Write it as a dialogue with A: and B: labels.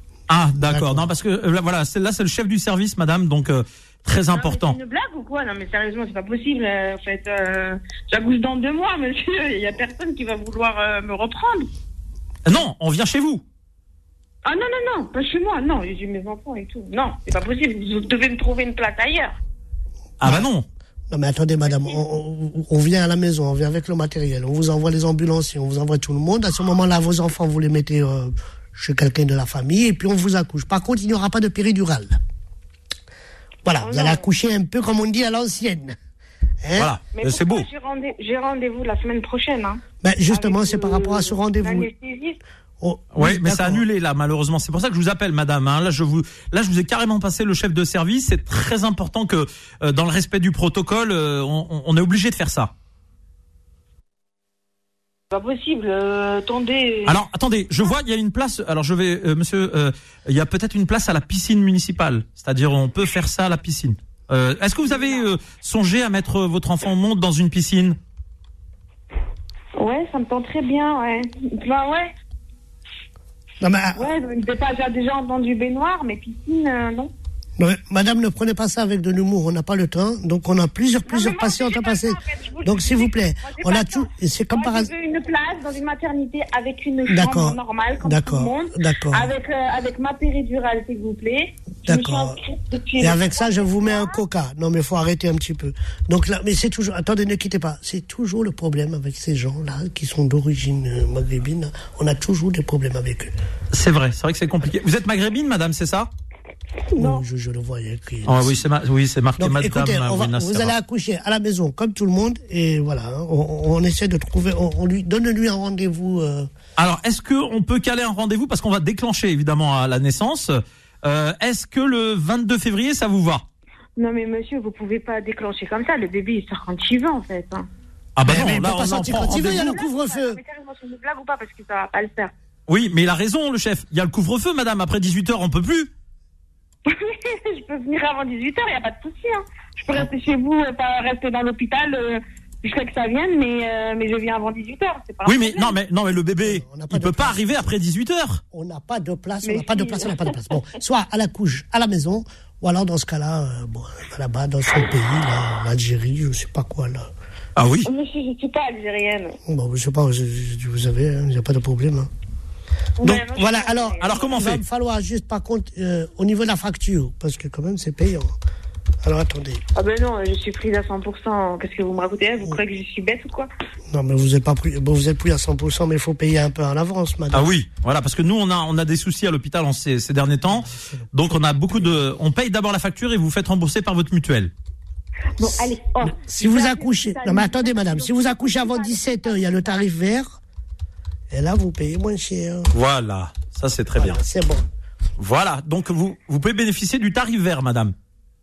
A: Ah, d'accord.
B: D'accord.
A: Non, parce que euh, là, voilà, c'est- là, c'est le chef du service, madame, donc euh, très important.
C: C'est une blague ou quoi Non, mais sérieusement, c'est pas possible. euh, En fait, euh, j'accouche dans deux mois, monsieur. Il y a personne qui va vouloir euh, me reprendre.
A: Non, on vient chez vous.
C: Ah non, non, non, pas chez moi. Non, j'ai mes enfants et tout. Non, c'est pas possible. Vous devez me trouver une place ailleurs.
A: Ah bah non.
B: Non, mais attendez, madame, on, on- on vient à la maison, on vient avec le matériel, on vous envoie les ambulanciers, on vous envoie tout le monde. À ce moment-là, vos enfants, vous les mettez euh, chez quelqu'un de la famille et puis on vous accouche. Par contre, il n'y aura pas de péridurale. Voilà,
C: Oh
B: vous
C: non.
B: allez accoucher un peu comme on dit à l'ancienne. Hein
A: Voilà, Euh, c'est beau.
C: pourquoi J'ai rendez- j'ai rendez-vous la semaine prochaine. Hein,
B: Ben, justement,
C: avec
B: c'est par
C: le-
B: rapport à ce rendez-vous.
C: l'anesthésiste.
B: Oh,
A: Oui, mais c'est
B: d'accord.
A: annulé là, malheureusement. C'est pour ça que je vous appelle, madame. hein. Là, je vous, là, je vous ai carrément passé le chef de service. C'est très important que, euh, dans le respect du protocole, euh, on, on- on est obligé de faire ça.
C: C'est pas possible. euh, attendez.
A: Alors, attendez, je vois, il y a une place. Alors, je vais, euh, monsieur, euh, il y a peut-être une place à la piscine municipale. C'est-à-dire, on peut faire ça à la piscine. Euh, Est-ce que vous avez euh, songé à mettre euh, votre enfant monde dans une piscine
C: Ouais, ça me tente très bien, ouais. Ben ouais,
B: Non, mais, euh,
C: ouais, je ne sais pas, j'ai déjà entendu baignoire, mais piscine, euh, non.
B: non, mais, madame, ne prenez pas ça avec de l'humour, on n'a pas le temps. Donc, on a plusieurs, plusieurs
C: moi,
B: patientes
C: j'ai
B: à
C: pas le
B: passer.
C: temps, en fait, je vous le
B: Donc,
C: dis.
B: s'il vous plaît,
C: Moi, j'ai
B: on
C: pas
B: a
C: le temps.
B: tout. C'est comme par
C: Moi,
B: hasard.
C: je veux une place dans une maternité avec une
B: D'accord.
C: chambre normale, comme tout
B: D'accord.
C: le monde.
B: D'accord.
C: Avec, euh, avec ma péridurale, s'il vous plaît. Je me suis
B: D'accord.
C: inscrite depuis
B: Et
C: le
B: avec ça, je vous mets un
C: mois.
B: coca. Non, mais faut arrêter un petit peu. Donc là, mais c'est toujours. Attendez, ne quittez pas. C'est toujours le problème avec ces gens-là qui sont d'origine euh, maghrébine. On a toujours des problèmes avec eux.
A: C'est vrai, c'est vrai que c'est compliqué. Vous êtes maghrébine, madame, c'est ça
B: Oui,
C: Non.
B: Oh, Je, je le voyais. qui-
A: Ah oui, c'est ma- oui, c'est marqué
B: Donc,
A: madame.
B: écoutez, on va-
A: Wina
B: vous
A: Serra.
B: allez accoucher à la maison comme tout le monde et voilà. hein, on, on essaie de trouver. On, on lui donne lui un rendez-vous. euh,
A: Alors, est-ce que on peut caler un rendez-vous parce qu'on va déclencher évidemment à la naissance Euh, Est-ce que le 22 février ça vous va
C: Non, mais monsieur, vous pouvez pas déclencher comme ça. Le bébé, il sort quand il veut, en fait. hein.
A: Ah bah
B: mais-
A: non,
B: mais il
A: là
B: Ben peut pas
A: on en
B: sortir
A: prend
B: quand il veut. Il y a
A: rendez-vous.
B: le couvre-feu.
C: Mais sérieusement, c'est une blague ou pas Parce que ça va pas le faire.
A: Oui, mais il a raison le chef. Il y a le couvre-feu, madame. Après 18 h on peut plus.
C: je peux venir avant 18h, il n'y a pas de souci. hein. Je peux rester chez vous, euh, pas rester dans l'hôpital euh, jusqu'à que ça vienne, mais, euh, mais je viens avant 18h.
A: Oui, mais non, mais non, mais le bébé,
B: On n'a pas
A: il
B: de
A: peut pas
B: place.
A: arriver après 18 h
B: On n'a pas de place.
C: Mais
B: on n'a pas de
C: si.
B: place. On n'a pas de place. Bon, soit à la couche, à la maison, ou alors dans ce cas-là, euh, bon, là-bas, dans son pays, là, en Algérie, je sais pas quoi là.
A: Ah oui.
C: Monsieur, je ne suis pas algérienne.
B: Bon, je sais pas, je- je- vous savez, il n'y a pas de problème. hein. Donc,
C: Ouais, non, je
B: voilà,
C: suis
B: alors,
C: algérienne.
A: Alors comment on
B: il va
A: fait
B: me falloir juste, par contre, euh, au niveau de la fracture, parce que quand même, c'est payant. Alors, attendez.
C: Ah ben non, je suis prise à 100%. Qu'est-ce que vous me racontez hein? Vous croyez que je suis bête ou quoi
B: Non, mais vous êtes pas pris, bon, vous êtes plus à 100%, mais il faut payer un peu en avance, madame.
A: Ah oui, voilà, parce que nous on a on a des soucis à l'hôpital en ces, ces derniers temps, donc on a beaucoup de, on paye d'abord la facture et vous faites rembourser par votre mutuelle.
C: Bon, allez, oh.
B: Si vous accouchez, non, mais attendez, madame, si vous accouchez avant 17h, il y a le tarif vert. Et là, vous payez moins cher.
A: Voilà, ça c'est très bien.
B: Voilà, c'est bon.
A: Voilà, donc vous vous pouvez bénéficier du tarif vert, madame.